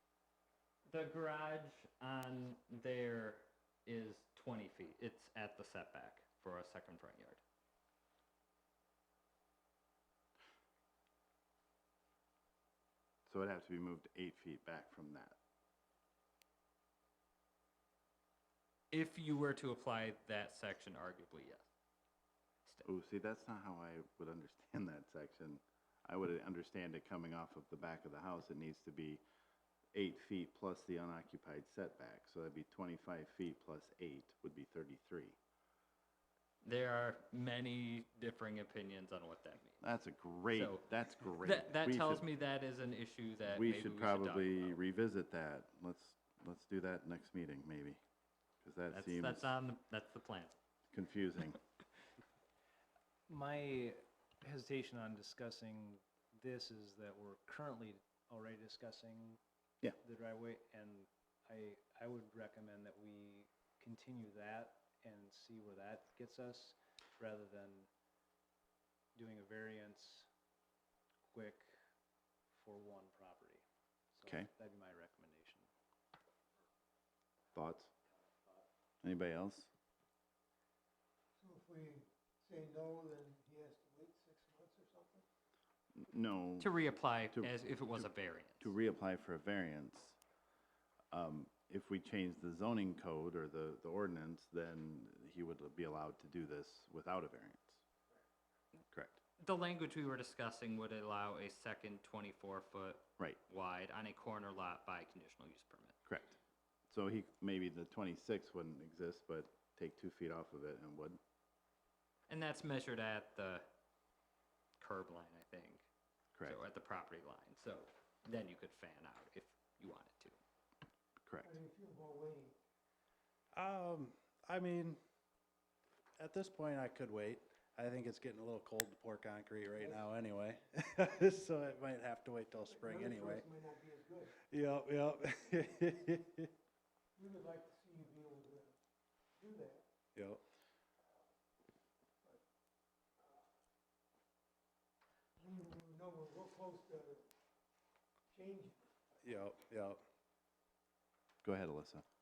The garage on there is twenty feet. It's at the setback for a second front yard. So it'd have to be moved eight feet back from that. If you were to apply that section, arguably, yes. Oh, see, that's not how I would understand that section. I would understand it coming off of the back of the house, it needs to be eight feet plus the unoccupied setback. So that'd be 25 feet plus eight would be 33. There are many differing opinions on what that means. That's a great, So, that's great. That, We that tells should- me that is an issue that We maybe should talk probably about. revisit that. Let's, let's do that next meeting, maybe. Because that That's, seems that's on, the- that's the plan. confusing. My hesitation on discussing this is that we're currently already discussing Yeah. the driveway, and I, I would recommend that we continue that and see where that gets us, rather than doing a variance quick for one property. So Okay. That'd be my recommendation. Thoughts? Anybody else? So if we say no, then he has to wait six months or something? N- No. To reapply Mm. To- as if it was a variance. to reapply for a variance, um, if we change the zoning code or the, the ordinance, then he would be allowed to do this without a variance. Correct. The language we were discussing would allow a second twenty-four foot Right, wide on a corner lot by conditional use permit. correct. So he, maybe the twenty-six wouldn't exist, but take two feet off of it and would. And that's measured at the curb line, I think. Correct, So at the property line, so then you could fan out if you wanted to. correct. How do you feel about waiting? Um, I mean, at this point, I could wait. I think it's getting a little cold to pour concrete right now anyway. So it might have to wait till spring Another anyway. choice may not be as good. Yep, yep. We would like to see you be able to do that. Yep. We we know we're real close to changing. Yep, yep. Go ahead, Alyssa.